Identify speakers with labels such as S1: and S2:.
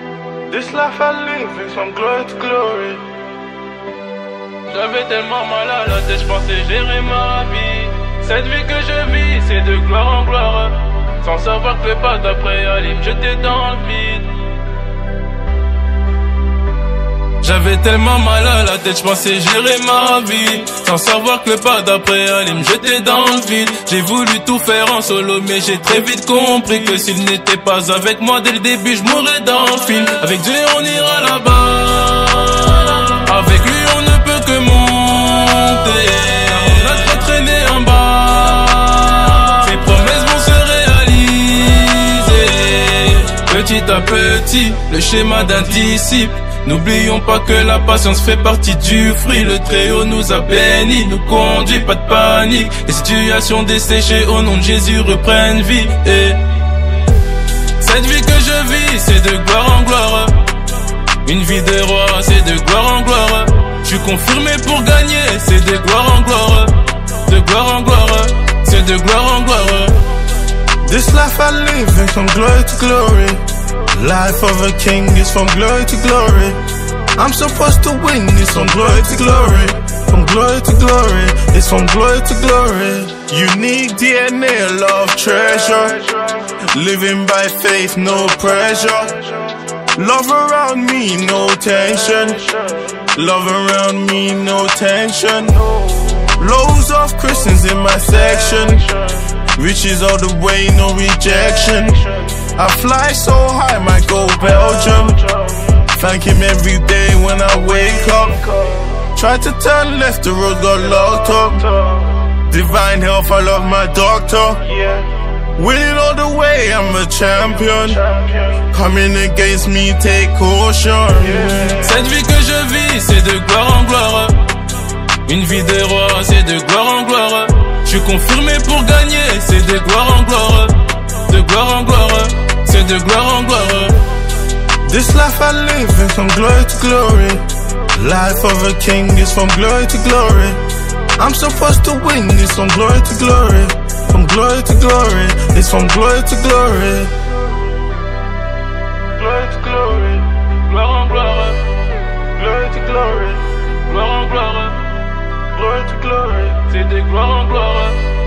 S1: J'avais tellement mal à la tête, je pensais gérer ma vie. Cette vie que je vis, c'est de gloire en gloire. Sans savoir que pas d'après me jeter dans le vide. J'avais tellement mal à la tête, je pensais gérer ma vie. Sans savoir que le pas d'après allait me jeter dans le vide. J'ai voulu tout faire en solo, mais j'ai très vite compris que s'il n'était pas avec moi dès le début, je mourrais dans le film. Avec Dieu, on ira là-bas. Avec lui, on ne peut que monter. On a traîné en bas. Ses promesses vont se réaliser. Petit à petit, le schéma d'un disciple. N'oublions pas que la patience fait partie du fruit. Le Très-Haut nous a bénis, nous conduit, pas de panique. Les situations desséchées au nom de Jésus reprennent vie. Et cette vie que je vis, c'est de gloire en gloire. Une vie de roi, c'est de gloire en gloire. Je suis confirmé pour gagner, c'est de gloire en gloire. De gloire en gloire, c'est de gloire en gloire.
S2: This life I live in from glory to glory. Life of a king is from glory to glory. I'm supposed to win, it's from glory to glory. From glory to glory, it's from glory to glory. Unique DNA, love, treasure. Living by faith, no pressure. Love around me, no tension. Love around me, no tension. Loads of Christians in my section. Riches all the way, no rejection. I fly so high, might go Belgium. Thank him every day when I wake up. Try to turn left, the road got locked up. Divine health, I love my doctor. Winning all the way, I'm a champion? Coming against me, take caution.
S1: Cette vie que je vis, c'est de gloire en gloire. Une vie de roi, c'est de gloire en gloire. Je suis confirmé pour gagner, c'est de gloire en gloire. De gloire en gloire, de gloire en gloire.
S2: This life I live is from glory to glory. Life of a king is from glory to glory. I'm supposed to win, it's from glory to glory. From glory to glory, it's from glory to glory. Glory to glory,
S1: Gloire en gloire,
S2: glory to glory,
S1: gloire en gloire.
S2: glory to glory.
S1: C'est en gloire.